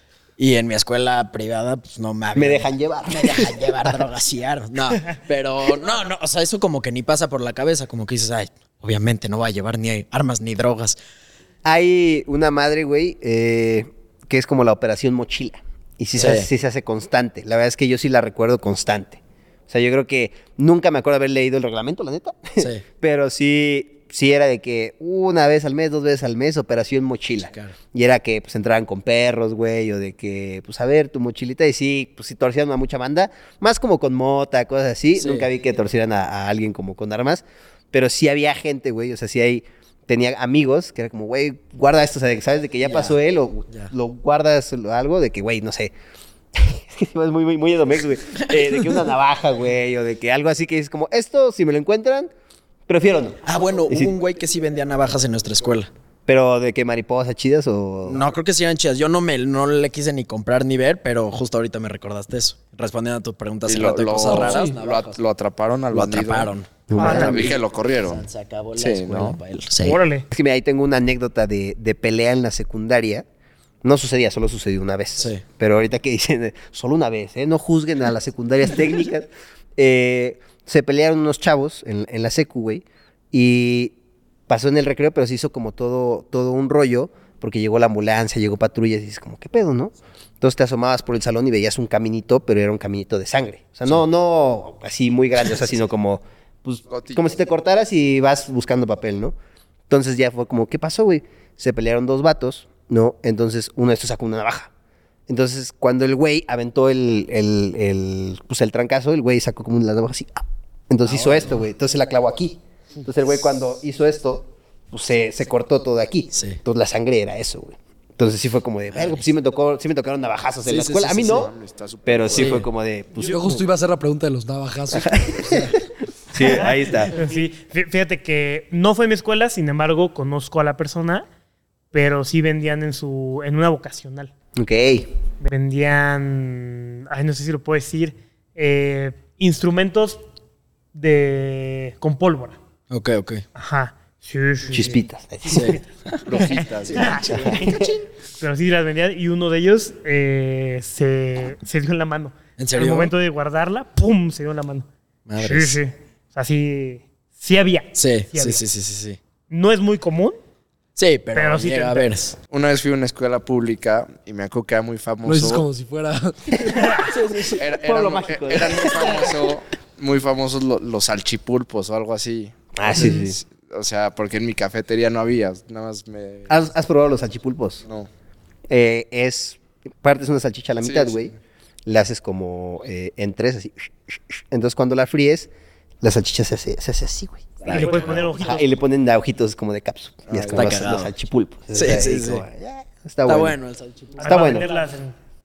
Y en mi escuela privada, pues no me habían- Me dejan llevar. Me dejan llevar drogas y armas. No, pero no, no, o sea, eso como que ni pasa por la cabeza, como que dices, ay, obviamente no va a llevar ni armas ni drogas. Hay una madre, güey, eh, que es como la operación mochila. Y sí, Se Sí. hace, sí se hace constante. La verdad es que yo sí la recuerdo constante. O sea, yo creo que nunca me acuerdo haber leído el reglamento, la neta. Sí. Pero sí, sí era de que una vez al mes, dos veces al mes, operación mochila. claro. Y era que pues entraban con perros, güey, o de que, pues a ver, tu mochilita. Y sí, pues sí torcían a mucha banda. Más como con mota, cosas así. Sí. Nunca vi que torcieran a, a alguien como con armas. Pero sí había gente, güey. O sea, sí hay... Tenía amigos que era como, güey, guarda esto. O sea, de que sabes de que ya Ya. pasó él o Ya. lo guardas o algo de que, güey, no sé. Es que sí, es muy, muy, muy edomex, güey. Eh, de que una navaja, güey, o de que algo así que es como, esto, si me lo encuentran, prefiero no. Ah, bueno, Y sí. hubo un güey que sí vendía navajas en nuestra escuela. Pero de que mariposas chidas o... No, creo que sí eran chidas. Yo no me no le quise ni comprar ni ver, pero justo ahorita me recordaste eso. Respondiendo a tu pregunta Y hace lo, rato de lo- cosas raras, sí, lo, navajas. at- lo atraparon al Lo bandido. atraparon. Ah, Ah, dije, lo corrieron. Se acabó la Sí, escuela ¿no? para él. Sí. Órale. Es que mira, ahí tengo una anécdota de, de pelea en la secundaria. No sucedía, solo sucedió una vez. Sí. Pero ahorita que dicen, eh, solo una vez, ¿eh? No juzguen a las secundarias técnicas. Eh, se pelearon unos chavos en, en la secu, güey. Y pasó en el recreo, pero se hizo como todo, todo un rollo. Porque llegó la ambulancia, llegó patrullas y dices como, ¿qué pedo, no? Entonces te asomabas por el salón y veías un caminito, pero era un caminito de sangre. O sea, no, no así muy grande, o sea, sino como, pues, Gotitas. como si te cortaras y vas buscando papel, ¿no? Entonces ya fue como, ¿qué pasó, güey? Se pelearon dos vatos, ¿no? Entonces uno de estos sacó una navaja. Entonces cuando el güey aventó el, el, el, pues, el trancazo, el güey sacó como una navaja así. ¡ah! Entonces hizo esto, güey. Entonces la clavó aquí. Entonces el güey cuando hizo esto, pues se, se cortó todo aquí. Sí. Entonces la sangre era eso, güey. Entonces sí fue como de, "Verga, pues, sí me tocó, sí me tocaron navajazos en Sí, la sí, escuela. sí, a mí sí, no, Está súper pero sí, Sí. fue como de, pues Yo justo iba a hacer la pregunta de los navajazos. sí, ahí está. Sí, fí- fíjate que no fue en mi escuela, sin embargo, conozco a la persona, pero sí vendían en su en una vocacional. Ok. Vendían, ay, no sé si lo puedo decir, eh, instrumentos de con pólvora. Ok, ok. Ajá. Sí, sí. Chispitas. Sí. rojitas, güey. Pero sí las vendían y uno de ellos eh, se, se dio en la mano. ¿En serio? el momento de guardarla, ¡pum! se dio en la mano. Madres. Sí, sí. O sea, sí, sí había. Sí, Sí sí, había. sí, sí, sí, sí. No es muy común. Sí, pero, Pero sí llega a te ver. Una vez fui a una escuela pública y me acuerdo que era muy Lo dices famoso. como si fuera. Era- era Pueblo muy- mágico, eh, eran muy famoso- muy famosos lo- los salchipulpos o algo así. Ah, sí, sí. O sea, porque en mi cafetería no había. Nada más me. ¿Has, has probado los salchipulpos? No. Eh, es, partes una salchicha a la Sí, mitad, sí. güey. La haces como eh, en tres, así. Entonces cuando la fríes, la salchicha se hace, se hace así, güey. Y le puedes poner hojitas. Ajá, y le ponen de hojitos como de cápsula. Y es Ah, está como los, cagado. los salchipulpos. Sí, Ahí sí, sí. como, "Ah, está, Está bueno. bueno el salchipulpo. Está Para bueno. venderlas en-